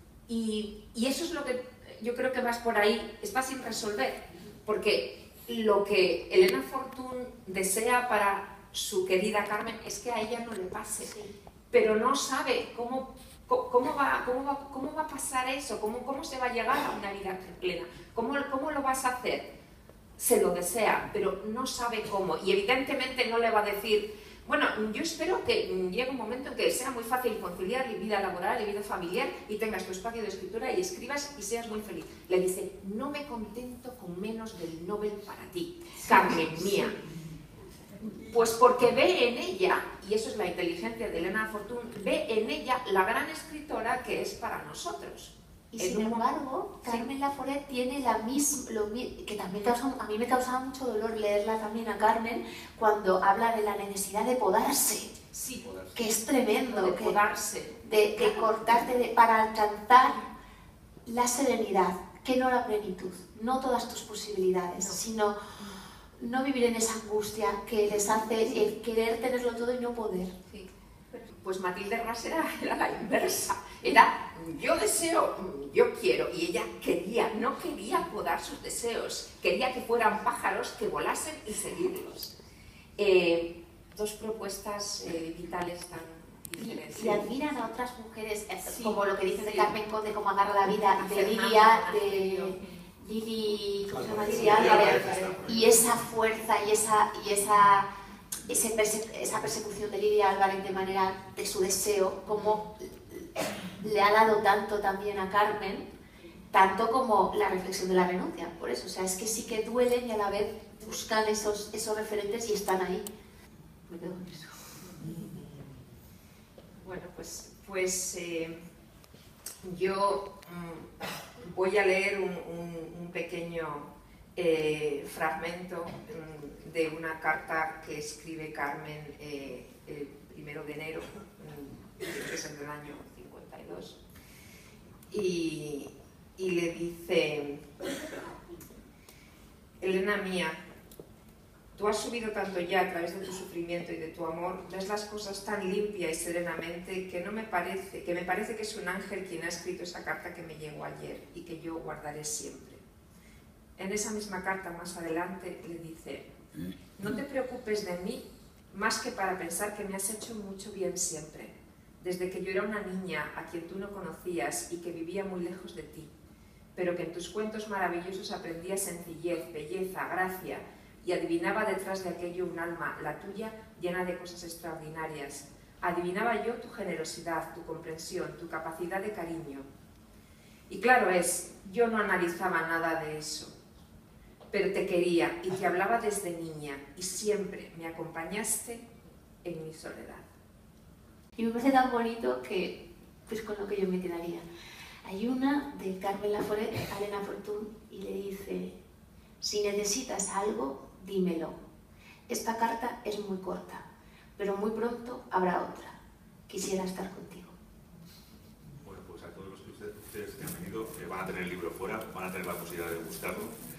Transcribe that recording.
y, y, eso es lo que yo creo que más por ahí está sin resolver, porque lo que Elena Fortún desea para su querida Carmen es que a ella no le pase, pero no sabe cómo, cómo, va, cómo, va, cómo va a pasar eso, cómo, cómo se va a llegar a una vida plena, cómo, cómo lo vas a hacer se lo desea, pero no sabe cómo. Y evidentemente no le va a decir, bueno, yo espero que llegue un momento en que sea muy fácil conciliar vida laboral y vida familiar y tengas tu espacio de escritura y escribas y seas muy feliz. Le dice, no me contento con menos del Nobel para ti, Carmen mía. Pues porque ve en ella, y eso es la inteligencia de Elena Fortún, ve en ella la gran escritora que es para nosotros. Y sin embargo, Carmen Laforet tiene la misma, lo, que también causa, a mí me causaba mucho dolor leerla también a Carmen cuando habla de la necesidad de podarse, sí, que es tremendo, de podarse, de, de cortarte para alcanzar la serenidad, que no la plenitud, no todas tus posibilidades, sino no vivir en esa angustia que les hace el querer tenerlo todo y no poder. Pues Matilde Ras era, era la inversa, era yo deseo, yo quiero, y ella quería, no quería podar sus deseos, quería que fueran pájaros que volasen y seguirlos. Eh, dos propuestas eh, vitales tan diferentes. Y, admiran a otras mujeres, eh, como lo que dice de Carmen Conde, como agarra la vida, de Lidia, de Lili, ¿cómo se llama? Y esa fuerza y esa, y esa esa persecución de Lidia Álvarez de manera de su deseo, como le ha dado tanto también a Carmen, tanto como la reflexión de la renuncia. Por eso, o sea, es que sí que duelen y a la vez buscan esos, esos referentes y están ahí. Bueno, pues, pues eh, yo mm, voy a leer un, pequeño eh, fragmento mm, de una carta que escribe Carmen eh, el primero de enero, que es el del año 52, y, y le dice, Elena mía, Tú has subido tanto ya a través de tu sufrimiento y de tu amor, ves las cosas tan limpia y serenamente que no me parece, que me parece que es un ángel quien ha escrito esa carta que me llegó ayer y que yo guardaré siempre. En esa misma carta más adelante le dice, no te preocupes de mí más que para pensar que me has hecho mucho bien siempre, desde que yo era una niña a quien tú no conocías y que vivía muy lejos de ti, pero que en tus cuentos maravillosos aprendía sencillez, belleza, gracia y adivinaba detrás de aquello un alma, la tuya, llena de cosas extraordinarias. Adivinaba yo tu generosidad, tu comprensión, tu capacidad de cariño. Y claro es, yo no analizaba nada de eso pero te quería y te hablaba desde niña y siempre me acompañaste en mi soledad. Y me parece tan bonito que, pues con lo que yo me quedaría. Hay una de Carmen Laforet, Elena Fortún, y le dice, si necesitas algo, dímelo. Esta carta es muy corta, pero muy pronto habrá otra. Quisiera estar contigo. Bueno, pues a todos los que ustedes, han venido, eh, van a tener el libro fuera, van a tener la posibilidad de gustarlo